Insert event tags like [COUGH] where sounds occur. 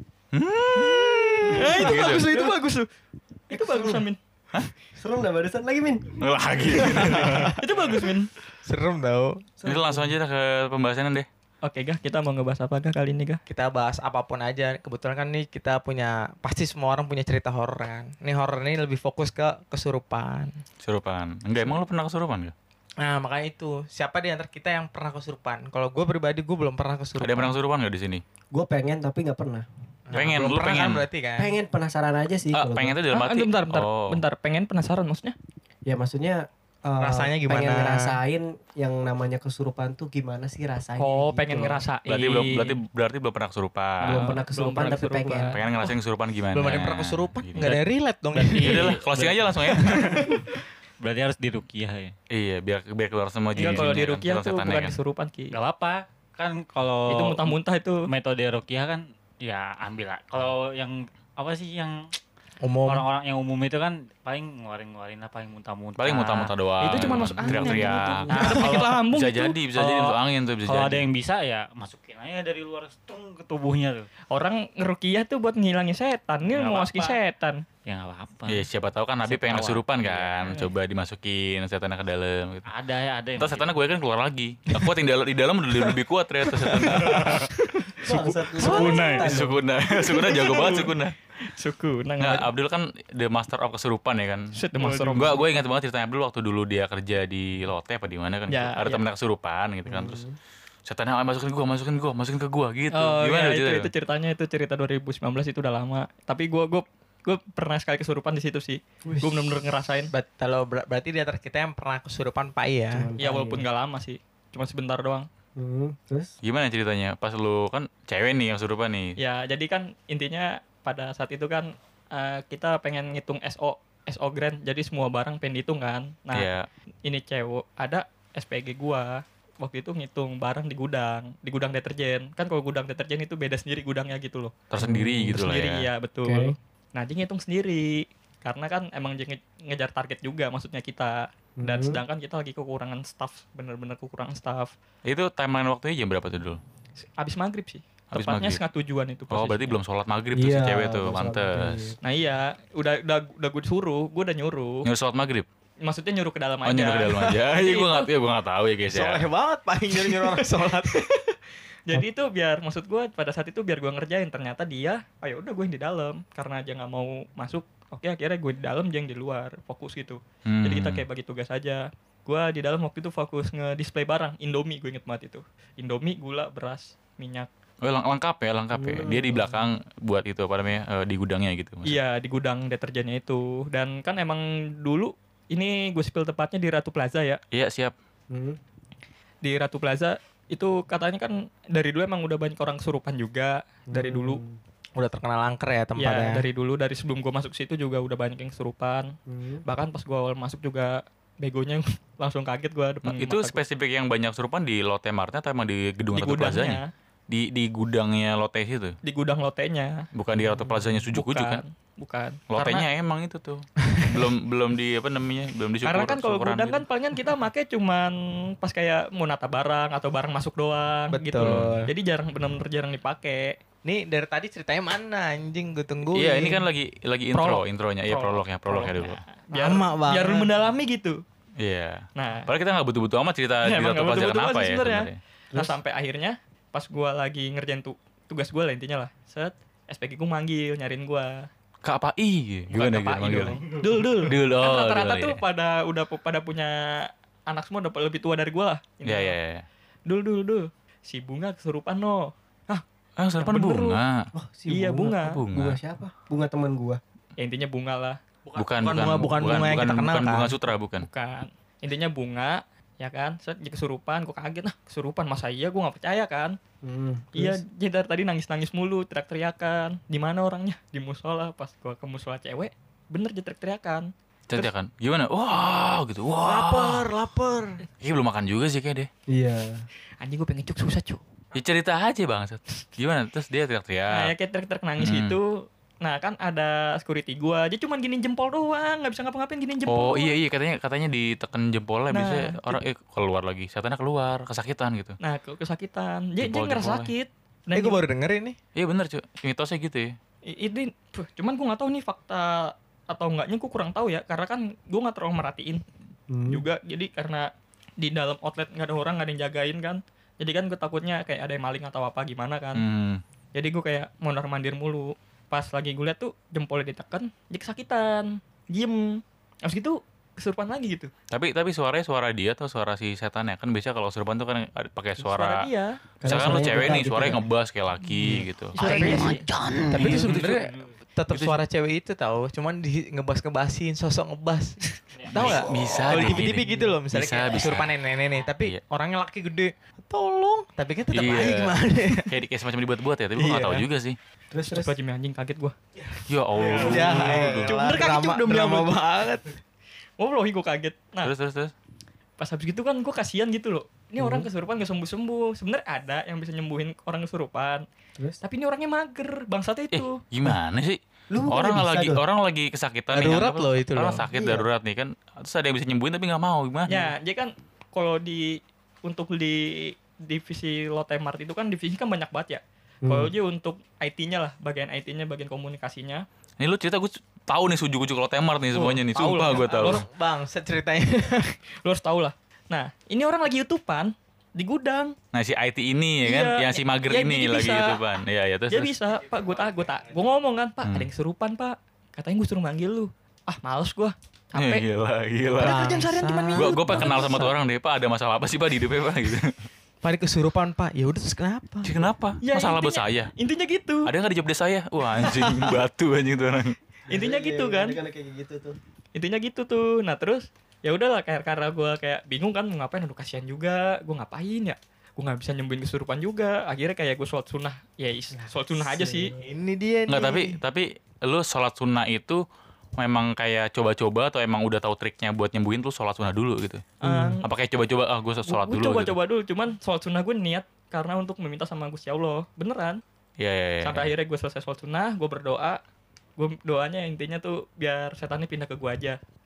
Eh, itu Gitu. bagus tuh, itu bagus tuh. Itu bagus Min. Serem dah barusan lagi Min. Lagi. Itu bagus Min. Serem tau. [LAUGHS] Jadi langsung aja dah ke pembahasan deh. Oke Gah, kita mau ngebahas apa Gah kali ini Gah? Kita bahas apapun aja. Kebetulan kan nih kita punya pasti semua orang punya cerita horor kan. Ini horor ini lebih fokus ke kesurupan. Kesurupan. Enggak emang lu pernah kesurupan gak? Nah, makanya itu. Siapa di antara kita yang pernah kesurupan? Kalau gue pribadi gue belum pernah kesurupan. Ada yang pernah kesurupan gak di sini? Nah, Gue pengen tapi nggak pernah. Nah, Pengen, belum lu pernah pengen. Kan berarti Eh. kan. Pengen penasaran aja sih. Ah, kalau pengen gua. tuh dalam Ah, hati. bentar, bentar, Oh. bentar. Pengen penasaran maksudnya? Ya maksudnya eh, Rasanya gimana? Pengen ngerasain yang namanya kesurupan tuh gimana sih rasanya? Oh, gitu. pengen ngerasain. Berarti belum berarti berarti belum pernah kesurupan. Belum pernah belum kesurupan pernah tapi kesurupan. Iya, pengen. Pengen ngerasain kesurupan gimana? Belum ada yang pernah kesurupan. Gitu. Enggak ada yang relate dong. [LAUGHS] Ya udah lah, closing aja [LAUGHS] langsung ya. iya. Berarti harus dirukiah ya. iya, biar biar keluar semua Iya jin-jinnya kalau di kan, Rukiah tuh setan-setannya bukan kan. disurupan Ki. Gak apa-apa. Oh. Kan kalau Itu muntah-muntah itu. metode rukiah kan ya ambil lah. Kalau yang apa sih yang Umum. orang-orang yang umum itu kan paling ngeluarin-ngeluarin apa yang muntah-muntah. Paling muntah-muntah doang. Nah, Itu cuma masuk angin. Teriak-teriak. Nah, ada penyakit lambung Bisa itu. jadi, bisa jadi Kalau- masuk angin tuh bisa Kalau ada jadi. yang bisa ya masukin aja dari luar stung ke tubuhnya tuh. Orang ngerukiah tuh buat ngilangin setan, nih Nggak mau masukin apa-apa. setan. Ya nggak apa-apa. Iya, siapa tahu kan Nabi Siapa pengen tahu. kesurupan Iya, kan. Coba dimasukin setannya ke dalam gitu. Ada ya ada yang. iya. Terus setannya gue kan keluar lagi. Gak kuat yang di dalam, di dalam udah lebih kuat ternyata [LAUGHS] setannya. Bangsat, lu. Iya. Di Sukuna. Sukuna jago banget Sukuna. Suku, nah Nah, Abdul kan the master of kesurupan ya kan. Shit, the master of- Gue gue ingat banget ceritanya Abdul waktu dulu dia kerja di Lotte apa di mana kan. Ya, ada ya. temennya kesurupan gitu kan. Terus setannya "Ah, masukin gua, masukin gua, masukin ke gua gitu. Oh, iya, Gimana itu, ceritanya? itu ceritanya itu cerita 2019 itu udah lama. Tapi gua gua gua pernah sekali kesurupan di situ sih. Gua bener-bener ngerasain. Ber- kalau ber- berarti di antara kita yang pernah kesurupan Pak ya. Cuman Ya pengen. walaupun gak lama sih. Cuma sebentar doang. Hmm, terus Gimana ceritanya? Pas lu kan cewek nih yang kesurupan nih. Ya, jadi kan intinya pada saat itu kan eh, kita pengen ngitung SO SO grand. Jadi semua barang pengen dihitung kan. Nah, Iya. ini cewek ada SPG gua waktu itu ngitung barang di gudang di gudang deterjen kan kalau gudang deterjen itu beda sendiri gudangnya gitu loh Tersendiri gitu lah sendiri ya. ya. betul Oke. nah dia ngitung sendiri karena kan emang dia nge- ngejar target juga maksudnya kita dan Mhm. sedangkan kita lagi kekurangan staff bener-bener kekurangan staff Itu timeline waktunya jam berapa tuh Oh, dulu? abis maghrib sih Abis tepatnya maghrib. setengah tujuan itu Oh, posisinya. berarti belum sholat maghrib tuh si Iya, cewek tuh. belum sholat Pantes. nah iya udah udah udah gue suruh gue udah nyuruh Nyuruh sholat maghrib? maksudnya nyuruh ke dalam aja Oh, nyuruh ke [LAUGHS] dalam aja. Iya, gue gak, ya, gua nggak tahu ya guys ya. Soleh banget Pak nyuruh nyuruh orang sholat. Jadi itu biar maksud gue pada saat itu biar gue ngerjain ternyata dia, ayo udah gue yang di dalam karena aja nggak mau masuk. Oke akhirnya gue di dalam dia yang di luar fokus gitu. Jadi kita Hmm. kayak bagi tugas aja. Gue di dalam waktu itu fokus nge-display barang Indomie gue inget banget itu. Indomie, gula, beras, minyak. Oh, lang- lengkap ya, lengkap ya. Dia di belakang buat itu apa namanya? eh, di gudangnya gitu. maksudnya. Hmm. Iya di gudang deterjennya itu. Dan kan emang dulu ini gue spill tepatnya di Ratu Plaza ya. Iya, siap. Hmm. Di Ratu Plaza itu katanya kan dari dulu emang udah banyak orang kesurupan juga dari Hmm. dulu Udah terkenal angker ya tempatnya. Ya dari dulu dari sebelum gue masuk situ juga udah banyak yang kesurupan. Hmm. Bahkan pas gue awal masuk juga begonya [LAUGHS] langsung kaget gue depan Hmm, Nah, itu mata gua. spesifik yang banyak serupan di Lotte Martnya atau emang di gedung di Ratu Plazanya? gudangnya, Di di gudangnya Lotte itu. di gudang lotenya. Bukan di Ratu Plazanya Sujuk Ujuk kan? Bukan. Lotenya emang itu tuh. belum belum di apa namanya? Belum di Karena, karena syukur- kan kalau syukuran gudang gitu. kan palingan kita make cuman pas kayak mau nata barang atau barang masuk doang gitu. Betul. Jadi jarang benar-benar jarang dipakai. Nih dari tadi ceritanya mana anjing gue tungguin. Iya, ini kan lagi lagi Oh, intro, Prolog. intronya. Iya, Prolog. ya. prolognya, prolognya dulu. Biar Lama banget. biar lu mendalami gitu. Iya. Nah, Padahal kita nggak butuh-butuh amat cerita di Iya, Emang Ratu nggak Plaza butuh-butuh kenapa amat ya sih sebenarnya. sebenarnya. Nah sampai akhirnya pas gua lagi ngerjain tu- tugas gua lah intinya lah. Set SPG ku manggil nyariin gua. Kak Pai, Bukan gimana ke Pak I gitu? dong. Dul dul. Dul, Kan oh, rata-rata dul, tuh iya. pada udah pu- pada punya anak semua udah lebih tua dari gua lah. Ini. Iya, iya, iya. Dul dul dul. Si bunga kesurupan no. Ah, serupan bener lu. bunga. Oh, si iya bunga. Bunga Bunga. siapa? Bunga teman gua. Ya, intinya bunga lah. Bukan, bukan bunga- bukan bunga yang kita bukan- kenal, bukan bunga kan? sutra, bukan. Bukan. Intinya bunga ya kan. Set dia kesurupan gua kaget nah kesurupan masa iya gua nggak percaya kan. Hmm, Iya, terus? jadi dari tadi nangis-nangis mulu, teriak-teriakan. Di mana orangnya? Di musola. Pas gua ke musola cewek, bener dia teriak-teriakan. Cerita kan? Gimana? Wow, gitu. Wow. lapar. Iya belum makan juga sih kayak deh. Iya. Anjing gue pengen cuk susah cuk Ya cerita aja bang. Gimana? Terus Nah, dia ya teriak-teriak. kayak teriak-teriak nangis Ah. Hmm. gitu. Nah, kan ada security gua, dia cuman giniin jempol doang, nggak bisa ngapa-ngapain giniin jempol. Oh iya iya katanya katanya diteken jempolnya Nah, bisa orang eh, keluar lagi. Setannya keluar kesakitan gitu. Nah, ke- kesakitan. Dia, dia Jempol-jempolnya. ngerasa sakit. Dan Eh, gue dia- baru denger ini. Iya bener cuy. Mitosnya gitu ya. i- ini puh, cuman gua nggak tahu nih fakta atau enggaknya gua kurang tahu ya, karena kan gua nggak terlalu merhatiin Hmm. juga. Jadi karena di dalam outlet nggak ada orang, nggak ada yang jagain kan. Jadi kan gue takutnya kayak ada yang maling atau apa gimana kan. Hmm. Jadi gue kayak mondar mandir mulu. Pas lagi gue liat tuh jempolnya ditekan, dia kesakitan, diem. Abis gitu kesurupan lagi gitu. Tapi tapi suaranya suara dia atau suara si setan ya kan biasanya kalau serupan tuh kan ada- pakai suara, dia. misalkan lu Karena suaranya cewek beda nih gitu suaranya kan. ngebas kayak laki gitu. Suara dia sih. Tapi itu sebenarnya tetap Itu gitu sih. Gitu. suara cewek itu tahu, cuman di ngebas ngebasin, sosok ngebas. tahu nggak? Bisa Kalau deh, di TV gini. gitu loh misalnya Bisa, kayak bisa. disuruh panen nenek nih, tapi Iya. orangnya laki gede. Tolong, tapi kan tetap Iya. aja [LAUGHS] gimana. ya? Kayak, di- kayak semacam dibuat-buat ya, tapi gue gak Iya. tahu juga sih. Terus terus. Coba Jimmy anjing kaget gue. Ya Allah. Ya, iya, Cuk, bener kan, drama, Cuk, demi drama apa? banget. Wah gue kaget. Nah Terus terus terus. pas habis gitu kan gue kasihan gitu loh. Ini Hmm. orang kesurupan gak sembuh-sembuh. Sebenarnya ada yang bisa nyembuhin orang kesurupan. Terus? Tapi ini orangnya mager, bangsatnya Eh, itu. gimana sih? Lu bukannya orang bisa lagi dong. orang lagi kesakitan Darurat anggap- loh itu orang loh. sakit Iya. darurat nih kan terus ada yang bisa nyembuhin tapi nggak mau gimana Ya, dia kan kalau di untuk di divisi Lotemart itu kan divisi kan banyak banget ya. Hmm. Kalau dia untuk IT-nya lah, bagian IT-nya, bagian komunikasinya. ini lu cerita gue tahu nih suju ujuk lo temar nih semuanya nih Oh, tahu sumpah lah. gue tahu Orang- Bang, set ceritanya. [LAUGHS] Lu harus tahu lah. Nah, ini orang lagi yutupan di gudang. nah si IT ini ya kan Iya, yang si mager ya, ini jadi lagi bisa. itu pan ya ya terus, Hmm. Dia terus. bisa, Pak, gue tak, gue tak. Gue ngomong kan, Pak, ada yang kesurupan, Pak. Katanya gue suruh manggil lu. Ah, males gue. Ya, Capek. gila gila Padahal kerjaan seharian cuma Bangsa. gue gue kenal sama tuh orang deh pak ada masalah apa sih pak di hidupnya pak gitu [LAUGHS] Pak kesurupan, Pak. Ya udah terus kenapa? Jadi kenapa Ya, masalah buat intinya- saya Intinya gitu. ada nggak di job desk saya wah anjing [LAUGHS] batu anjing tuh orang Intinya Iya, gitu iya, kan. iya, kayak gitu tuh. intinya gitu tuh nah terus ya udahlah kayak karena gue kayak bingung kan mau ngapain aduh kasihan juga gue ngapain ya gue nggak bisa nyembuhin kesurupan juga akhirnya kayak gue sholat sunnah ya is- Nah, sholat sunnah aja sih Ini dia nih. nggak tapi tapi lu sholat sunnah itu memang kayak coba-coba atau emang udah tahu triknya buat nyembuhin tuh sholat sunnah dulu gitu apa kayak coba-coba ah gue sholat gue dulu gitu. Ehm, coba-coba dulu cuman sholat sunnah gue niat karena untuk meminta sama Gusti Allah beneran Iya, iya, iya. sampai akhirnya gue selesai sholat sunnah gue berdoa gue doanya intinya tuh biar setannya pindah ke gue aja